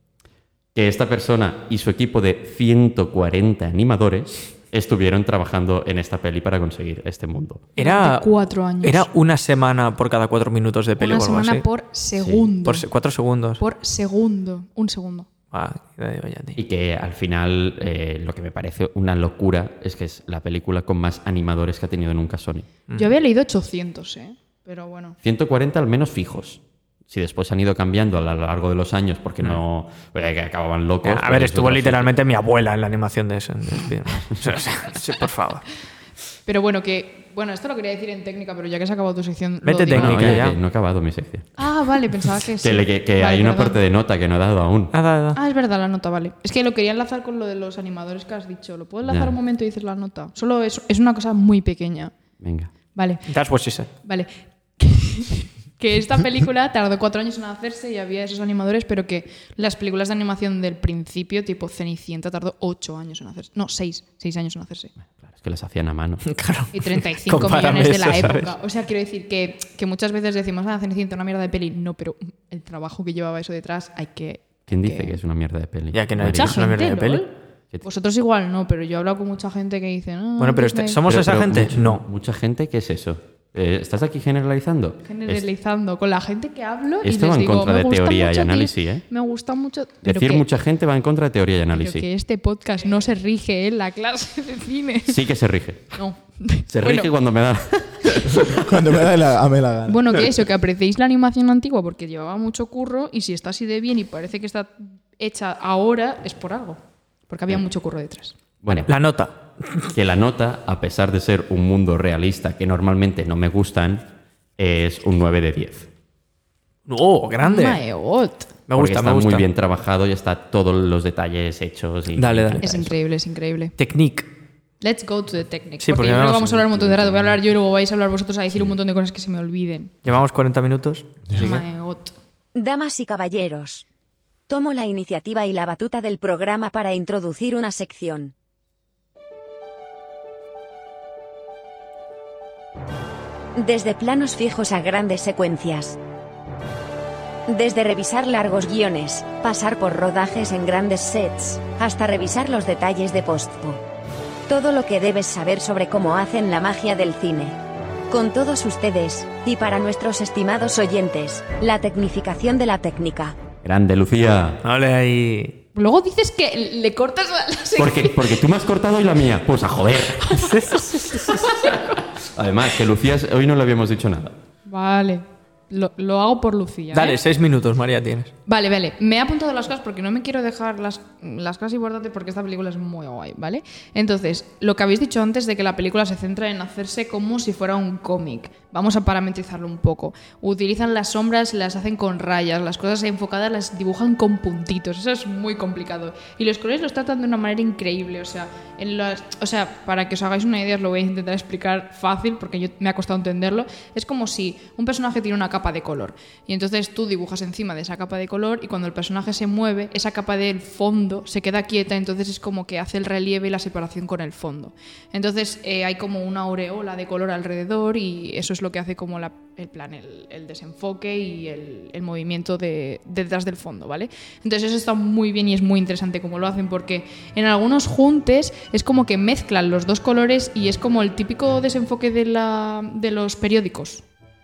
Que esta persona y su equipo de 140 animadores estuvieron trabajando en esta peli para conseguir este mundo. Era, Cuatro años. era una semana por cada cuatro minutos de peli Una o algo semana así. por segundo. Por se- cuatro segundos. Por segundo. Un segundo. Ah, ya digo, ya digo. Y que al final eh, lo que me parece una locura es que es la película con más animadores que ha tenido nunca Sony. Yo había leído 800, ¿eh? Pero bueno. 140 al menos fijos. Si después han ido cambiando a lo largo de los años porque no porque que acababan locos. Mm. a pues ver, es estuvo otro literalmente mi abuela en la animación de eso. de Spider-Man. O sea, o sea, sí, por favor. Pero bueno, que. Bueno, esto lo quería decir en técnica, pero ya que se ha acabado tu sección. lo Vete digo. asunto. No, técnica oye, ya. que no he acabado mi sección. Ah, vale, pensaba que sí. Que, le- que- que Vale, hay una perdón. parte de nota que no he dado aún. Ah, da, da. Ah, es verdad, la nota, vale. Es que lo quería enlazar con lo de los animadores que has dicho. ¿Lo puedo enlazar Ya. un momento y dices la nota? Solo es, es una cosa muy pequeña. Venga. Vale, That's what she said. vale. que esta película tardó cuatro años en hacerse y había esos animadores, pero que las películas de animación del principio, tipo Cenicienta, tardó ocho años en hacerse. No, seis. Seis años en hacerse. Claro, es que las hacían a mano. Claro. Y 35 Compárame millones de la eso, ¿sabes? época. O sea, quiero decir que, que muchas veces decimos, ah, Cenicienta, una mierda de peli. No, pero el trabajo que llevaba eso detrás hay que... ¿Quién dice que es una mierda de peli? Ya que no he Madrid. Mucha Es una mierda gente, de peli. lol. Vosotros igual no, pero yo he hablado con mucha gente que dice, "Ah, pues no, Bueno, pero Disney". este- ¿somos Pero- esa pero gente? mucha- no. Mucha gente, ¿qué es eso? Eh, ¿Estás aquí generalizando? Es- generalizando con la gente que hablo y Esto va les en digo, contra me de gusta teoría y mucho Disney, análisis, ¿eh? Me gusta mucho pero decir que- mucha gente va en contra de teoría y pero análisis. que este podcast no se rige en la clase de cine. Sí que se rige. No. Se Bueno, rige cuando me da. Cuando me da la, a mí la gana. Bueno, que eso, que apreciéis la animación antigua porque llevaba mucho curro y si está así de bien y parece que está hecha ahora, es por algo. Porque había mucho curro detrás. Bueno, La nota. que la nota, a pesar de ser un mundo realista que normalmente no me gustan, es un 9 de 10. Oh, grande. My God. Me Porque gusta, está me gusta. muy bien trabajado y está todos los detalles hechos. Y Dale, dale. Es increíble, es increíble. Technique. Let's go to the technique. Sí, porque porque yo no creo que nos- vamos a hablar un montón de rato. Voy a hablar yo y luego vais a hablar vosotros a decir un montón de cosas que se me olviden. Llevamos 40 minutos. My God. Damas y caballeros. Tomo la iniciativa y la batuta del programa para introducir una sección. Desde planos fijos a grandes secuencias. Desde revisar largos guiones, pasar por rodajes en grandes sets, hasta revisar los detalles de postpo. Todo lo que debes saber sobre cómo hacen la magia del cine. Con todos ustedes, y para nuestros estimados oyentes, la tecnificación de la técnica. Grande, Lucía. Vale, ahí. Luego dices que le cortas la, la sección. Porque, porque tú me has cortado y la mía. Pues a joder. Además, que Lucía es- hoy no le habíamos dicho nada. Vale. Lo, lo hago por Lucía. ¿eh? Dale, 6 minutos, María, tienes. Vale, vale. Me he apuntado las cosas porque no me quiero dejar las, las cosas importantes porque esta película es muy guay, ¿vale? Entonces, lo que habéis dicho antes de que la película se centra en hacerse como si fuera un cómic. Vamos a parametrizarlo un poco. Utilizan las sombras, las hacen con rayas, las cosas enfocadas las dibujan con puntitos. Eso es muy complicado. Y los colores los tratan de una manera increíble. O sea, en las- o sea, para que os hagáis una idea, os lo voy a intentar explicar fácil porque yo me ha costado entenderlo. Es como si un personaje tiene una capa de color. Y entonces tú dibujas encima de esa capa de color y cuando el personaje se mueve, esa capa del fondo se queda quieta, entonces es como que hace el relieve y la separación con el fondo. Entonces eh, hay como una aureola de color alrededor y eso es lo que hace como la- el plan, el, el desenfoque y el, el movimiento de, de detrás del fondo, ¿vale? Entonces eso está muy bien y es muy interesante como lo hacen porque en algunos juntes es como que mezclan los dos colores y es como el típico desenfoque de, la, de los periódicos.